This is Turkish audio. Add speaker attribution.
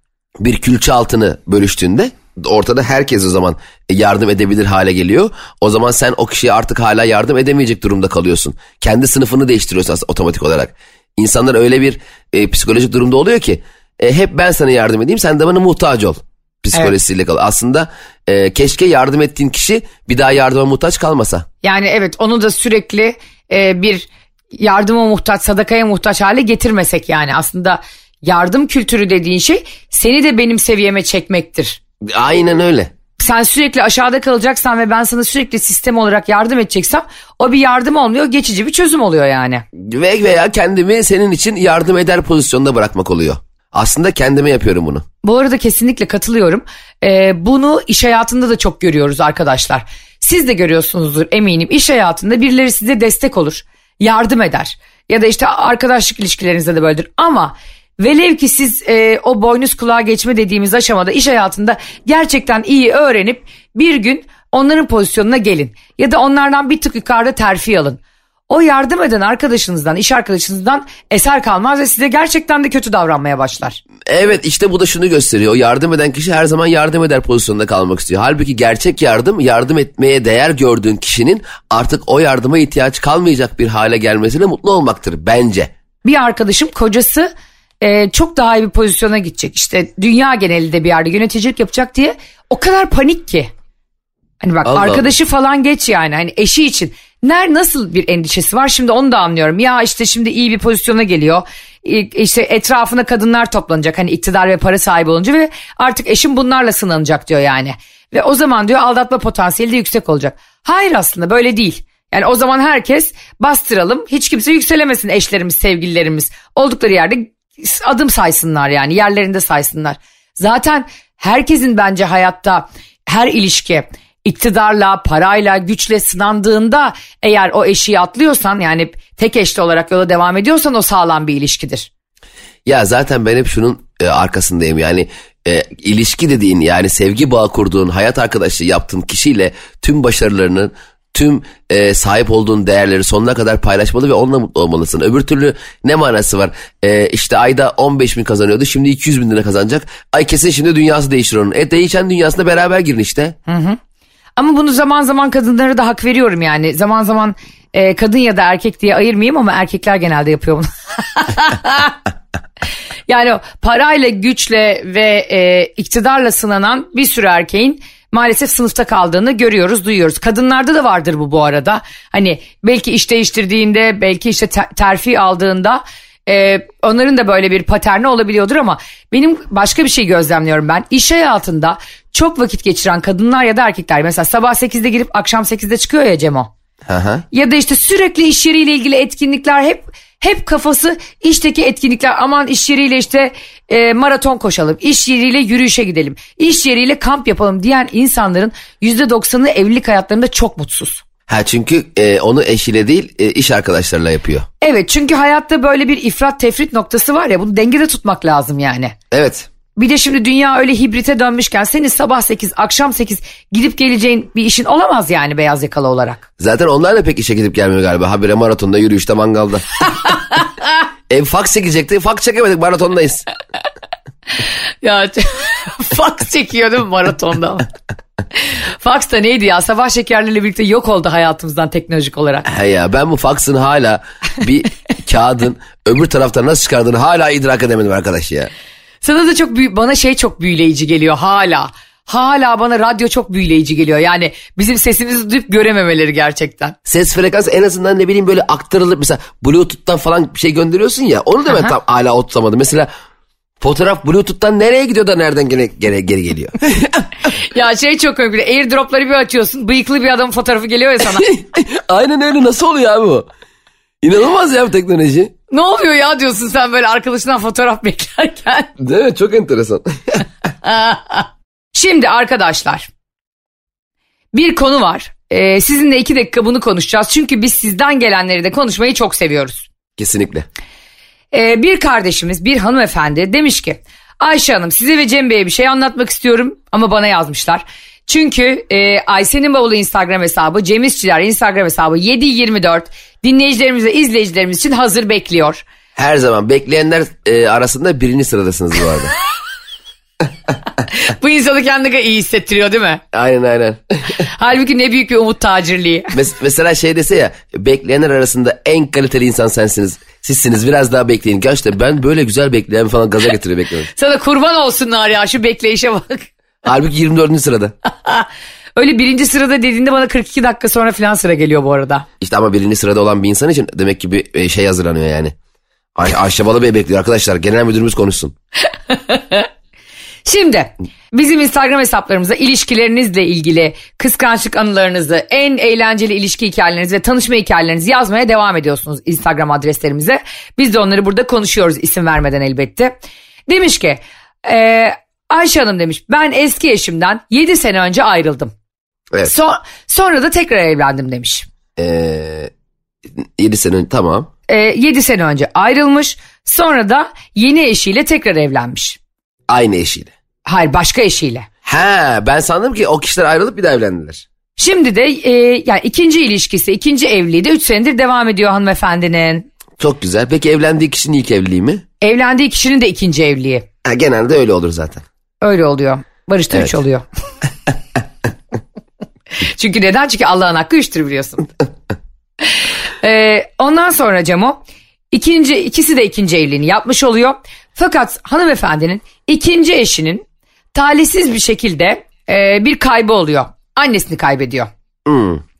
Speaker 1: bir külçe altını bölüştüğünde ortada herkes o zaman yardım edebilir hale geliyor. O zaman sen o kişiye artık hala yardım edemeyecek durumda kalıyorsun. Kendi sınıfını değiştiriyorsun aslında otomatik olarak. İnsanlar öyle bir e, psikolojik durumda oluyor ki e, hep ben sana yardım edeyim sen de bana muhtaç ol psikolojisiyle kalıyor. Aslında e, keşke yardım ettiğin kişi bir daha yardıma muhtaç kalmasa.
Speaker 2: Yani evet onu da sürekli e, bir yardıma muhtaç, sadakaya muhtaç hale getirmesek yani. Aslında yardım kültürü dediğin şey seni de benim seviyeme çekmektir.
Speaker 1: Aynen öyle.
Speaker 2: Sen sürekli aşağıda kalacaksan ve ben sana sürekli sistem olarak yardım edeceksem o bir yardım olmuyor geçici bir çözüm oluyor yani.
Speaker 1: Ve veya kendimi senin için yardım eder pozisyonda bırakmak oluyor. Aslında kendime yapıyorum bunu.
Speaker 2: Bu arada kesinlikle katılıyorum. Ee, bunu iş hayatında da çok görüyoruz arkadaşlar. Siz de görüyorsunuzdur eminim. İş hayatında birileri size destek olur, yardım eder. Ya da işte arkadaşlık ilişkilerinizde de böyledir. Ama velev ki siz e, o boynuz kulağa geçme dediğimiz aşamada iş hayatında gerçekten iyi öğrenip bir gün onların pozisyonuna gelin. Ya da onlardan bir tık yukarıda terfi alın. O yardım eden arkadaşınızdan, iş arkadaşınızdan eser kalmaz ve size gerçekten de kötü davranmaya başlar.
Speaker 1: Evet işte bu da şunu gösteriyor. Yardım eden kişi her zaman yardım eder pozisyonda kalmak istiyor. Halbuki gerçek yardım yardım etmeye değer gördüğün kişinin artık o yardıma ihtiyaç kalmayacak bir hale gelmesine mutlu olmaktır bence.
Speaker 2: bir arkadaşım kocası e, çok daha iyi bir pozisyona gidecek. İşte dünya genelinde bir yerde yöneticilik yapacak diye o kadar panik ki. Hani bak
Speaker 1: Allah
Speaker 2: arkadaşı falan geç yani hani eşi için. Ner nasıl bir endişesi var şimdi onu da anlıyorum. Ya işte şimdi iyi bir pozisyona geliyor. İ- İşte etrafına kadınlar toplanacak hani iktidar ve para sahibi olunca ve artık eşim bunlarla sınanacak diyor yani. Ve o zaman diyor aldatma potansiyeli de yüksek olacak. Hayır aslında böyle değil. Yani o zaman herkes bastıralım hiç kimse yükselemesin eşlerimiz sevgililerimiz. Oldukları yerde adım saysınlar yani yerlerinde saysınlar. Zaten herkesin bence hayatta her ilişki iktidarla, parayla, güçle sınandığında eğer o eşiği atlıyorsan yani tek eşli olarak yola devam ediyorsan o sağlam bir ilişkidir.
Speaker 1: Ya zaten ben hep şunun e, arkasındayım yani e, ilişki dediğin yani sevgi bağı kurduğun hayat arkadaşlığı yaptığın kişiyle tüm başarılarının tüm e, sahip olduğun değerleri sonuna kadar paylaşmalı ve onunla mutlu olmalısın. Öbür türlü ne manası var? E, işte ayda 15 bin kazanıyordu şimdi 200 bin lira kazanacak. Ay kesin şimdi dünyası değişir onun. E değişen dünyasına beraber girin işte.
Speaker 2: Ama bunu zaman zaman kadınlara da hak veriyorum yani. Zaman zaman e, kadın ya da erkek diye ayırmayayım ama erkekler genelde yapıyor bunu. yani parayla, güçle ve e, iktidarla sınanan bir sürü erkeğin maalesef sınıfta kaldığını görüyoruz, duyuyoruz. Kadınlarda da vardır bu bu arada. Hani belki iş değiştirdiğinde, belki işte te- terfi aldığında e, onların da böyle bir paterni olabiliyordur ama benim başka bir şey gözlemliyorum ben. İş hayatında çok vakit geçiren kadınlar ya da erkekler mesela sabah 8'de girip akşam 8'de çıkıyor ya Cemo.
Speaker 1: Hı.
Speaker 2: Ya da işte sürekli iş yeriyle ilgili etkinlikler hep hep kafası işteki etkinlikler aman iş yeriyle işte e, maraton koşalım, iş yeriyle yürüyüşe gidelim, iş yeriyle kamp yapalım diyen insanların %90'ı evlilik hayatlarında çok mutsuz.
Speaker 1: Ha çünkü e, onu eşiyle değil e, iş arkadaşlarıyla yapıyor.
Speaker 2: Evet çünkü hayatta böyle bir ifrat tefrit noktası var ya bunu dengede tutmak lazım yani.
Speaker 1: Evet.
Speaker 2: Bir de şimdi dünya öyle hibrite dönmüşken senin sabah 8 akşam 8 gidip geleceğin bir işin olamaz yani beyaz yakalı olarak.
Speaker 1: Zaten onlar da pek işe gidip gelmiyor galiba. Habire maratonda, yürüyüşte, mangalda. Ev fax çekecekti. Fax çekemedik maratondayız.
Speaker 2: Ya fax çekiyordum maratonda. fax da neydi ya? Sabah şekerleriyle birlikte yok oldu hayatımızdan teknolojik olarak.
Speaker 1: He ya ben bu faxın hala bir kağıdın öbür taraftan nasıl çıkardığını hala idrak edemedim arkadaş ya.
Speaker 2: Sana da çok büyü- bana şey çok büyüleyici geliyor hala. Hala bana radyo çok büyüleyici geliyor. Yani bizim sesimizi duyup görememeleri gerçekten.
Speaker 1: Ses frekansı en azından ne bileyim böyle aktarılıp mesela bluetooth'tan falan bir şey gönderiyorsun ya onu da ben
Speaker 2: Aha.
Speaker 1: tam hala oturtamadım. Mesela fotoğraf bluetooth'tan nereye gidiyor da nereden gene, geri, geri geliyor.
Speaker 2: Ya şey çok komik. Airdrop'ları bir açıyorsun. Bıyıklı bir adamın fotoğrafı geliyor ya sana.
Speaker 1: Aynen öyle nasıl oluyor abi bu? İnanılmaz ya bu teknoloji.
Speaker 2: Ne oluyor ya diyorsun sen böyle arkadaşından fotoğraf beklerken.
Speaker 1: Değil mi? Çok enteresan.
Speaker 2: Şimdi arkadaşlar bir konu var. Ee, sizinle iki dakika bunu konuşacağız. Çünkü biz sizden gelenleri de konuşmayı çok seviyoruz.
Speaker 1: Kesinlikle.
Speaker 2: Ee, bir kardeşimiz bir hanımefendi demiş ki Ayşe Hanım size ve Cem Bey'e bir şey anlatmak istiyorum ama bana yazmışlar. Çünkü e, Ayşe'nin bavulu Instagram hesabı, Cem İşçiler Instagram hesabı 724 dinleyicilerimiz ve izleyicilerimiz için hazır bekliyor.
Speaker 1: Her zaman bekleyenler e, arasında birinci sıradasınız bu arada.
Speaker 2: Bu insanı kendine iyi hissettiriyor değil mi?
Speaker 1: aynen aynen.
Speaker 2: Halbuki ne büyük bir umut tacirliği.
Speaker 1: Mes- mesela şey dese ya bekleyenler arasında en kaliteli insan sensiniz. Sizsiniz biraz daha bekleyin. Gerçekten ben böyle güzel bekleyen falan gaza getiriyor beklemek.
Speaker 2: Sana kurban olsunlar ya şu bekleyişe bak.
Speaker 1: Halbuki 24. sırada.
Speaker 2: Öyle birinci sırada dediğinde bana 42 dakika sonra filan sıra geliyor bu arada.
Speaker 1: İşte ama birinci sırada olan bir insan için demek ki bir e, şey hazırlanıyor yani. Ay Ayşe Balıbey bekliyor arkadaşlar. Genel müdürümüz konuşsun.
Speaker 2: Şimdi bizim Instagram hesaplarımıza ilişkilerinizle ilgili kıskançlık anılarınızı, en eğlenceli ilişki hikayelerinizi ve tanışma hikayelerinizi yazmaya devam ediyorsunuz Instagram adreslerimize. Biz de onları burada konuşuyoruz isim vermeden elbette. Demiş ki e, Ayşe Hanım demiş ben eski eşimden 7 sene önce ayrıldım.
Speaker 1: Evet.
Speaker 2: So- sonra da tekrar evlendim demiş.
Speaker 1: Ee, 7 sene önce tamam.
Speaker 2: E, 7 sene önce ayrılmış sonra da yeni eşiyle tekrar evlenmiş.
Speaker 1: Aynı eşiyle.
Speaker 2: Hayır başka eşiyle.
Speaker 1: Ha ben sandım ki o kişiler ayrılıp bir daha evlendiler.
Speaker 2: Şimdi de e, yani ikinci ilişkisi, ikinci evliliği de 3 senedir devam ediyor hanımefendinin.
Speaker 1: Çok güzel. Peki evlendiği kişinin ilk evliliği mi?
Speaker 2: Evlendiği kişinin de ikinci evliliği.
Speaker 1: Ha, genelde öyle olur zaten.
Speaker 2: Öyle oluyor. Barış'ta 3
Speaker 1: Evet.
Speaker 2: oluyor. Çünkü neden? Çünkü Allah'ın hakkı üçtür biliyorsun. Ee, ondan sonra Cemo ikinci, ikisi de ikinci evliliğini yapmış oluyor. Fakat hanımefendinin ikinci eşinin talihsiz bir şekilde e, bir kaybı oluyor. Annesini kaybediyor.
Speaker 1: Hmm.